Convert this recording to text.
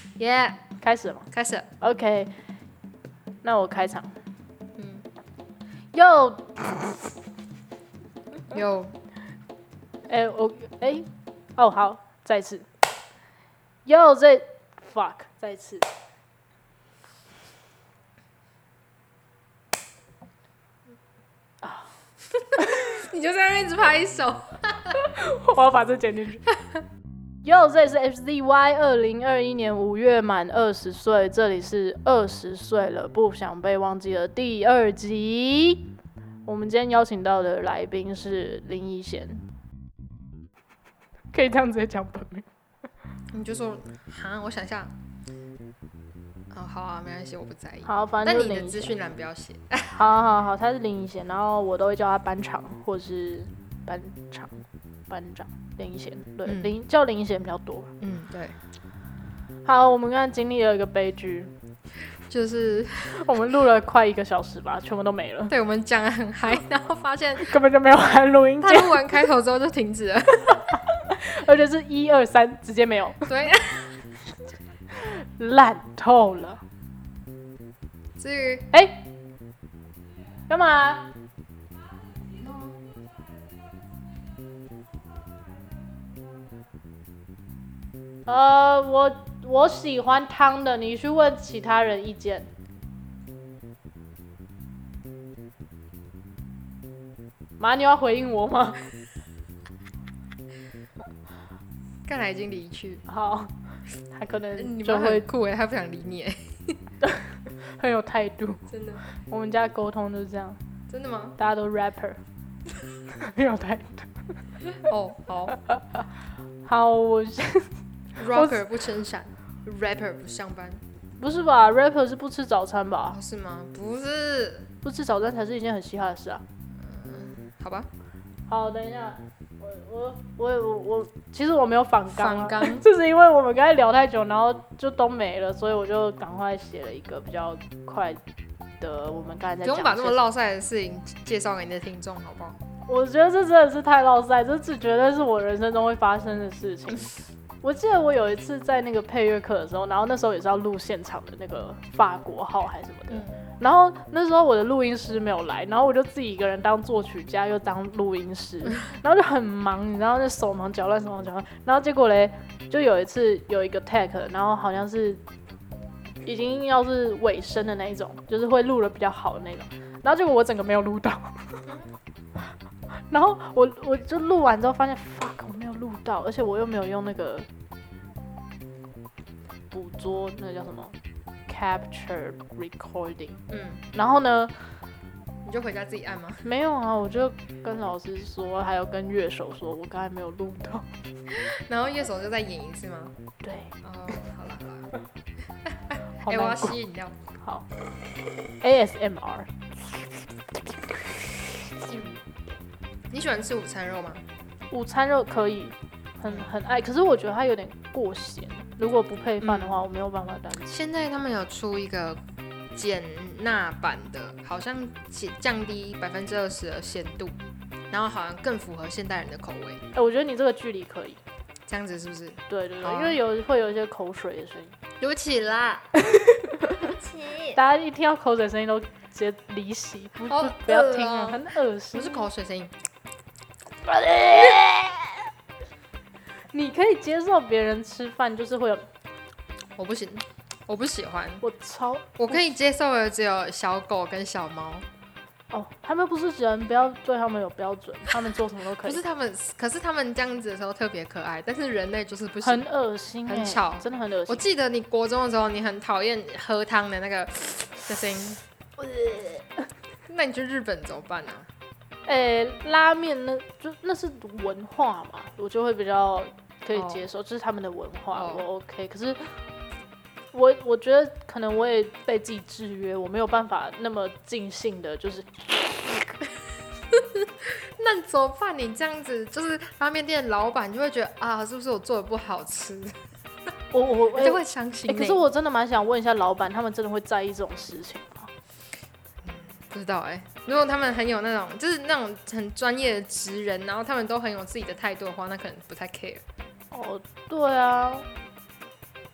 耶，开始了吗开始。 ？OK，那我开场。嗯，又有哎、我哎、哦好，再一次。又这 fuck 再一次。你就在那边一直拍手。 我要把这剪进去。Yo，这里是 FZY，二零二一年五月满二十岁，这里是二十岁了，不想被忘记的第二集。我们今天邀请到的来宾是林依贤，可以这样直接讲本名。你就说，哈，我想一下。哦，好啊，没关系，我不在意。好，反但正就你是的林依资贤。讯栏不要写。好好好，他是林依贤，然后我都会叫他班长或是班长、班长林依贤，对，嗯林叫林依贤比较多。嗯，对，好，我们刚才经历了一个悲剧。就是我们录了快一个小时吧，全部都没了， 对我们讲得很嗨，然后发现根本就没有按录音他键，录完开头之后就停止 了。而且是一二三直接没有，对，烂透了。至于哎、干嘛？呃，我我喜欢汤的，你去问其他人意见。妈，你要回应我吗？ 盖来已经离去，好，他可能呃你就们会很酷哎，他不想理你哎，很有态度。真的，我们家沟通就是这样，真的吗？大家都 rapper，很有态度。哦，好好，我是，rapper 不撑伞，rapper 不上班，不是吧？rapper 是不吃早餐吧？哦，是吗？不是，不吃早餐才是一件很嘻哈的事啊。好吧，好，等一下，我我我我我，其实我没有反纲、啊，反纲就是因为我们刚才聊太久，然后就都没了，所以我就赶快写了一个比较快的。我们刚才在不讲用把那么些落赛的事情介绍给你的听众，好不好？我觉得这真的是太落塞，这是绝对是我人生中会发生的 事情。我记得我有一次在那个配乐课的时候，然后那时候也是要录现场的那个法国号还是什么的，嗯然后那时候我的录音师没有来，然后我就自己一个人当作曲家又当录音师，然后就很忙，你知道，就手忙脚乱，手忙脚乱。然后结果嘞，就有一次有一个 tag，然后好像是已经要是尾声的那一种，就是会录的比较好的那种，然后结果我整个没有录到。然后我我就录完之后发现，fuck，我没有录到，而且我又没有用那个捕捉，那个叫什么 capture recording。嗯，然后呢，你就回家自己按吗？没有啊，我就跟老师说，还有跟乐手说，我刚才没有录 到。 然后乐手就再演一次吗？对，哦，好啦好啦，好哎、我要难过。吸饮料。好，ASMR，你喜欢吃午餐肉吗？午餐肉可以，很很爱，可是我觉得它有点过咸，如果不配饭的嗯话，我没有办法单吃。现在他们有出一个减钠版的，好像减降低百分之二十的咸度，然后好像更符合现代人的口味，哎、我觉得你这个距离可以。这样子是不是？对对好对，啊因为有会有一些口水的声音，对不起啦，大家一听到口水声音都直接离席，不好不不要恶听了，哎哦很恶不心是。口水声音，你可以接受别人吃饭就是会有，我不行，我不喜欢。我超我可以接受的只有小狗跟小猫，哦，他们不是人，不要对他们有标准，他们做什么都可不以是。他们，可是他们这样子的时候特别可爱，但是人类就是不很行。恶心、欸，很吵真的很恶我心。记得你国中的时候，你很讨厌喝汤的那个 的声音，呃那你去日本怎么办啊呢、诶、欸拉面那就那是文化嘛，我就会比较可以哦接受，这、是他们的文化，哦我 OK。可是我我觉得可能我也被自己制约，我没有办法那么尽兴的，就是那怎么办？你这样子就是拉面店的老板就会觉得啊，是不是我做的不好吃，我我我、我就会伤诶心、欸可是我真的蛮想问一下老板，他们真的会在意这种事情吗？不知道哎、如果他们很有那种就是那种很专业的职人，然后他们都很有自己的态度的话，那可能不太 care。哦，对啊，